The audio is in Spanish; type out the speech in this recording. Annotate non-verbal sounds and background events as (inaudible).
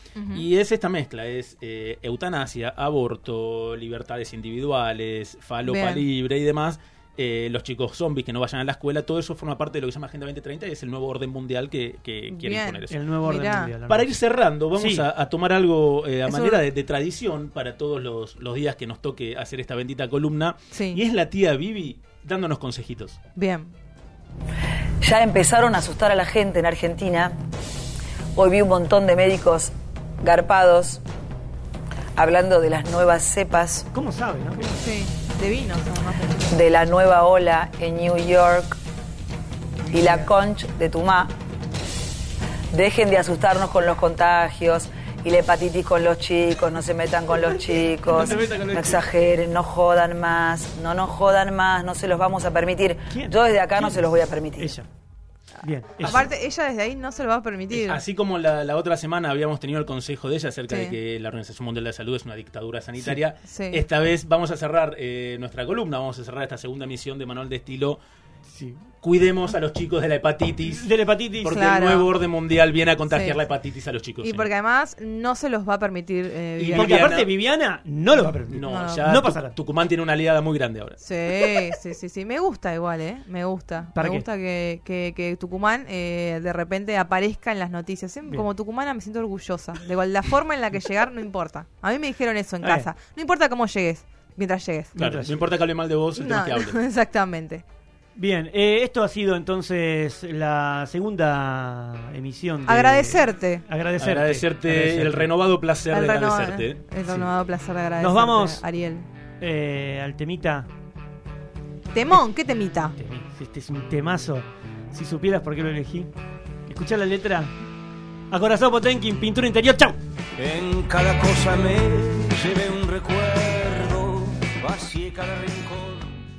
Ujú. Y es esta mezcla, es eh, eutanasia, aborto, libertades individuales, falopa Bien. libre y demás. eh, los chicos zombies que no vayan a la escuela, todo eso forma parte de lo que se llama Agenda 2030 y es el nuevo orden mundial que, que quiere Bien. imponer eso. el nuevo orden Mirá. mundial, la Para verdad. ir cerrando, vamos Sí. a, a tomar algo eh, a Eso- manera de, de tradición para todos los, los días que nos toque hacer esta bendita columna. Sí. Y es la tía Vivi dándonos consejitos. Bien. Ya empezaron a asustar a la gente en Argentina. Hoy vi un montón de médicos garpados hablando de las nuevas cepas, ¿Cómo sabe? no? Sí. De vinos, además. de la nueva ola en New York y la conch de Tumá. Dejen de asustarnos con los contagios y la hepatitis con los chicos, no se metan con (laughs) los chicos, no exageren, no jodan más, no nos jodan más, no se los vamos a permitir. ¿Quién? Yo desde acá no ¿Quién? se los voy a permitir. Ella. Bien. ella. Aparte, ella desde ahí no se lo va a permitir. Así como la, la otra semana habíamos tenido el consejo de ella acerca Sí. de que la Organización Mundial de la Salud es una dictadura sanitaria, Sí. Sí. esta vez vamos a cerrar eh, nuestra columna, vamos a cerrar esta segunda misión de Manual de Estilo. Sí. Cuidemos a los chicos de la hepatitis, De la hepatitis. porque Claro. el nuevo orden mundial viene a contagiar Sí. la hepatitis a los chicos. y ¿eh? porque además no se los va a permitir eh, Y Viviana. Porque Viviana- aparte Viviana no lo va a permitir. No, No. ya No Tuc- pasará. Tucumán tiene una aliada muy grande ahora. Sí, sí, sí, sí. Me gusta igual, ¿eh? Me gusta. ¿Para me qué? gusta que, que- que Tucumán eh, de repente aparezca en las noticias. Siempre- Bien. Como tucumana me siento orgullosa. De igual, la forma en la que llegar no importa. A mí me dijeron eso en Eh. Ah, casa. No importa cómo llegues, mientras llegues. Claro, no importa que hable mal de vos, el tema No, es que hable. no, (laughs) exactamente. Bien, eh, esto ha sido entonces la segunda emisión. de- Agradecerte. Agradecerte. Agradecerte, el Agradecerte. renovado placer El de renovado, agradecerte. ¿eh? el renovado placer de agradecerte. vamos. Ariel. Eh, al temita. Temón, ¿qué temita? Temi- Este es un temazo. Si supieras por qué lo elegí. Escuchá la letra. Acorazado Potenkin, pintura interior, chau. En cada cosa me llevé un recuerdo, vacié cada rincón.